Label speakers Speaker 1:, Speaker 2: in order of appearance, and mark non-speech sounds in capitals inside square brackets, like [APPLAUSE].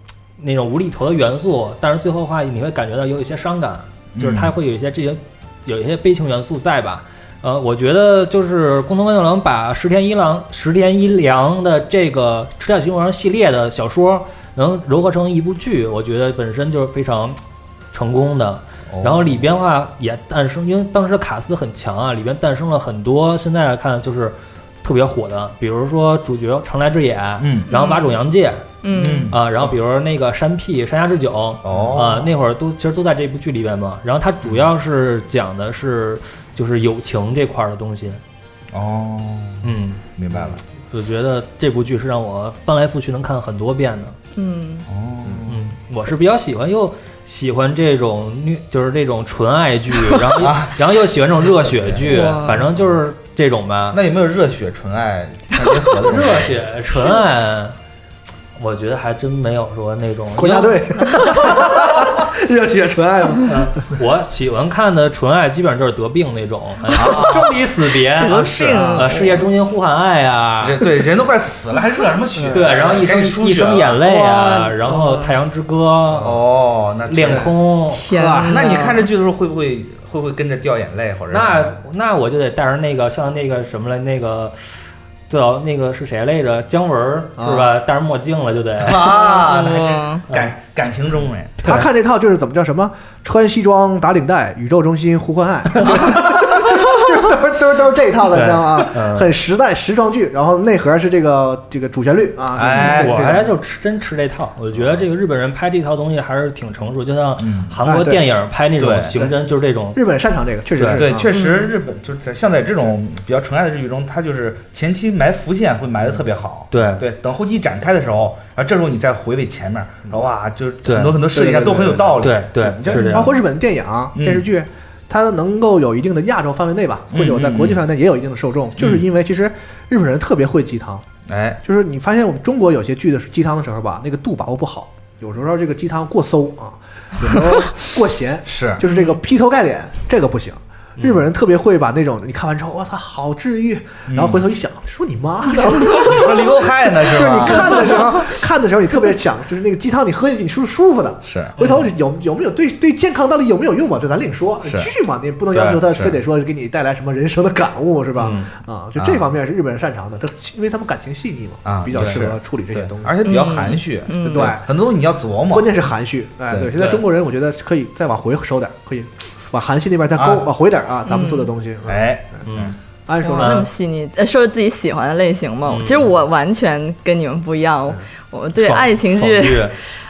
Speaker 1: 那种无厘头的元素，但是最后的话你会感觉到有一些伤感，就是它会有一些这些有一些悲情元素在吧。呃，我觉得就是工藤官九郎把石田一郎、石田一良的这个《赤道巡王》系列的小说能糅合成一部剧，我觉得本身就是非常成功的。
Speaker 2: 哦
Speaker 1: 然后里边的话也诞生，因为当时卡斯很强啊，里边诞生了很多现在看就是特别火的，比如说主角长来之也，
Speaker 2: 嗯
Speaker 1: 然后马种洋介，
Speaker 3: 嗯
Speaker 1: 啊，然后比如那个山屁山下智久，哦，啊，那会儿都其实都在这部剧里边嘛。然后它主要是讲的是就是友情这块儿的东西。
Speaker 2: 哦，
Speaker 1: 嗯，
Speaker 2: 明白了。
Speaker 1: 我觉得这部剧是让我翻来覆去能看很多遍的。
Speaker 3: 嗯，
Speaker 2: 哦
Speaker 1: 嗯，我是比较喜欢又喜欢这种虐，就是这种纯爱剧，然
Speaker 2: [LAUGHS]
Speaker 1: 后又、然后又喜欢这种热血剧
Speaker 2: 啊哇，
Speaker 1: 反正就是这种吧。
Speaker 2: 那有没有热血纯爱相结合的？
Speaker 1: [LAUGHS] 热血纯爱，我觉得还真没有说那种
Speaker 4: 国家队 [LAUGHS] 热血纯爱嘛，
Speaker 1: 我喜欢看的纯爱，基本上就是得病那种，哎生离死别，
Speaker 2: 啊 [LAUGHS] 得
Speaker 1: 啊是
Speaker 2: 病
Speaker 1: 啊，事业中心呼喊爱啊，
Speaker 2: 人对人都快死了，还热什么血？
Speaker 1: [LAUGHS] 对，然后一
Speaker 2: 赶
Speaker 1: 生
Speaker 2: 紧输
Speaker 1: 一
Speaker 2: 血
Speaker 1: 生
Speaker 2: 了
Speaker 1: 眼泪啊，
Speaker 2: 哇
Speaker 1: 然后太阳之歌，哦，
Speaker 2: 那
Speaker 1: 恋空，
Speaker 2: 天哇那你看这剧的时候会不会会不会跟着掉眼泪或者？
Speaker 1: 那那我就得带上那个像那个什么了，那个最早那个是谁来着？姜文儿
Speaker 2: 啊
Speaker 1: 是吧？戴上墨镜了
Speaker 4: [LAUGHS]
Speaker 1: 就得 [LAUGHS] 嗯
Speaker 2: 啊，
Speaker 3: 嗯
Speaker 2: 那还真感感情中哎，
Speaker 4: 他看这套就是怎么叫什么穿西装打领带，宇宙中心呼唤爱， [LAUGHS] 就就都是都是都是这一套的，你知道吗啊
Speaker 1: 对嗯？
Speaker 4: 很时代时装剧，然后内核是这个这个主旋律啊。
Speaker 1: 哎，
Speaker 4: 这
Speaker 1: 我
Speaker 4: 个
Speaker 1: 还就吃真吃这套，我觉得这个日本人拍这套东西还是挺成熟，就像韩国
Speaker 4: 哎对
Speaker 1: 电影拍那种
Speaker 2: 对
Speaker 1: 刑侦，就是这种
Speaker 4: 日本擅长这个，确实是
Speaker 2: 对，
Speaker 4: 啊
Speaker 2: 确实日本就是在像在这种比较纯爱的日剧中，它就是前期埋伏线会埋的特别好，
Speaker 1: 对
Speaker 2: 对，等后期展开的时候，然后这时候你再回味前面，然后哇，就是
Speaker 1: 对
Speaker 2: 很多很多设计上都很有道理，
Speaker 1: 对对
Speaker 2: 你
Speaker 4: 你
Speaker 2: 这
Speaker 4: 像包括日本电影、电视剧，它能够有一定的亚洲范围内吧，
Speaker 2: 嗯
Speaker 4: 或者在国际范围内也有一定的受众，就是因为其实日本人特别会鸡汤。
Speaker 2: 哎，
Speaker 4: 就是你发现我们中国有些剧的鸡汤的时候吧，那个度把握不好，有时候这个鸡汤过馊啊，有时候过咸， [LAUGHS]
Speaker 2: 是
Speaker 4: 就是这个劈头盖脸，这个不行。日
Speaker 2: 嗯
Speaker 4: 本人特别会把那种你看完之后，我操，好治愈，然后回头一想，说你妈的，
Speaker 2: 你说李欧害呢是
Speaker 4: 就是你
Speaker 2: 吧
Speaker 4: 看的时候，看的时候你特别想，就是那个鸡汤你喝进去你舒舒服的，
Speaker 2: 是
Speaker 4: 回头有有没有对对健康到底有没有用嘛？这咱另说
Speaker 2: 是。
Speaker 4: 剧嘛，你不能要求
Speaker 2: 对
Speaker 4: 他
Speaker 2: 是
Speaker 4: 非得说给你带来什么人生的感悟是吧？啊，就这
Speaker 2: 啊
Speaker 4: 方面是日本人擅长的，他因为他们感情细腻嘛
Speaker 2: 啊，
Speaker 4: 比较
Speaker 2: 对
Speaker 4: 适合
Speaker 2: 是
Speaker 4: 处理这些东西，
Speaker 2: 而且比较含蓄，
Speaker 4: 嗯对
Speaker 2: 很多东西你要琢磨，
Speaker 4: 关键是含蓄。哎，对，现在中国人我觉得可以再往回收点儿，可以往含蓄那边再勾
Speaker 2: 啊
Speaker 4: 往回点儿啊，咱们
Speaker 3: 嗯
Speaker 4: 做的东西。
Speaker 2: 哎，
Speaker 1: 嗯，
Speaker 4: 按说
Speaker 3: 哇那
Speaker 4: 呢
Speaker 3: 么，细腻，呃，说自己喜欢的类型嘛。
Speaker 4: 嗯
Speaker 3: 其实我完全跟你们不
Speaker 2: 嗯
Speaker 3: 一样，我对
Speaker 1: 爽
Speaker 3: 爱情
Speaker 1: 爽剧，